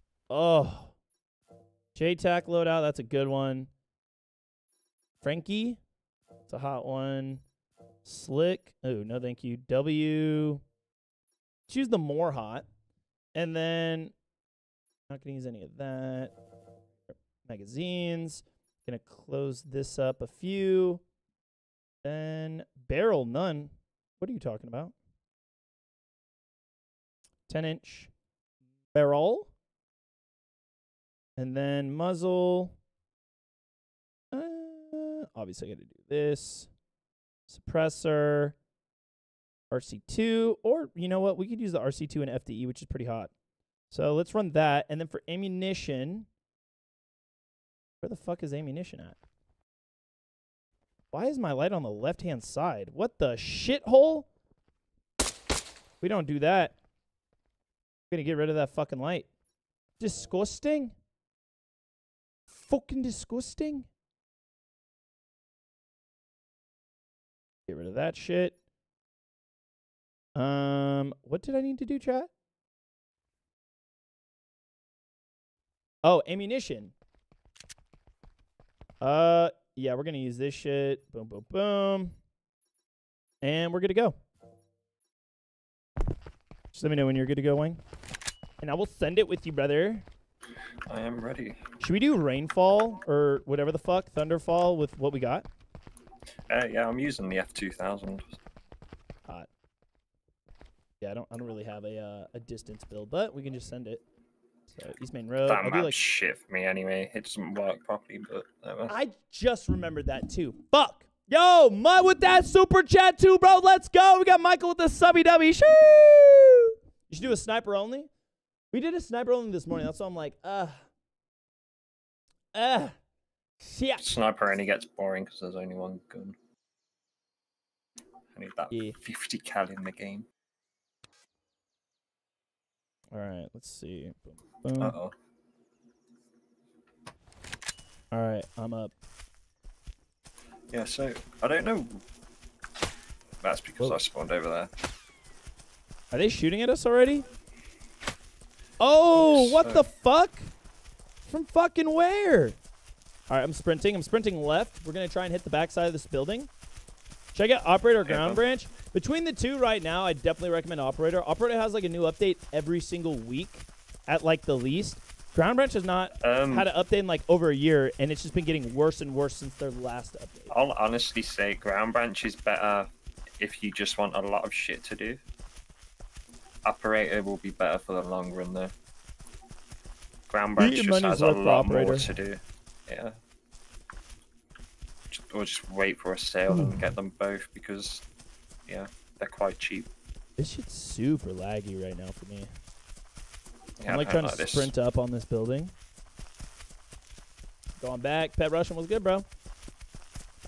Oh. JTAC loadout, that's a good one. Frankie, it's a hot one. Slick. Oh, no, thank you. W. Choose the more hot. And then, not going to use any of that. Magazines. Going to close this up a few. Then, barrel, none. What are you talking about? 10 inch barrel. And then muzzle. Uh, obviously, I got to do this. Suppressor. RC2. Or, you know what? We could use the RC2 and FDE, which is pretty hot. So let's run that. And then for ammunition. Where the fuck is ammunition at? Why is my light on the left hand side? What the shithole? We don't do that. I'm gonna get rid of that fucking light. Disgusting. Fucking disgusting. Get rid of that shit. Um, what did I need to do, chat? Oh, ammunition. Uh, yeah, we're gonna use this shit. Boom, boom, boom. And we're good to go. Just let me know when you're good to go, Wayne. And I will send it with you, brother. I am ready. Should we do rainfall or whatever the fuck, thunderfall with what we got? Uh, yeah, I'm using the F2000. Hot. Yeah, I don't. I don't really have a uh, a distance build, but we can just send it. So East Main Road. that I'll do map's like. shit for me anyway. It doesn't work properly, but I just remembered that too. Fuck. Yo, Mud with that super chat too, bro. Let's go. We got Michael with the subby dubby. Shoo! You should do a sniper only. We did a sniper only this morning. That's why I'm like, uh, uh, shit. sniper only gets boring because there's only one gun. I need that Yeah. 50 cal in the game. All right, let's see. Boom, boom. Uh oh. All right, I'm up. Yeah, so I don't know. That's because Whoa. I spawned over there. Are they shooting at us already? Oh, what So- the fuck? From fucking where? All right, I'm sprinting. I'm sprinting left. We're gonna try and hit the backside of this building. Should I get operator or Yeah, ground branch? Between the two right now, I definitely recommend operator. Operator has like a new update every single week, at like the least. Ground branch has not Um, had an update in like over a year, and it's just been getting worse and worse since their last update. I'll honestly say ground branch is better if you just want a lot of shit to do. Operator will be better for the long run though. Ground branch your just has a lot more to do. Yeah. Or just wait for a sale and get them both because, yeah, they're quite cheap. This shit's super laggy right now for me. Yeah, I'm like trying don't to this. sprint up on this building. Going back. Pet Russian was good, bro.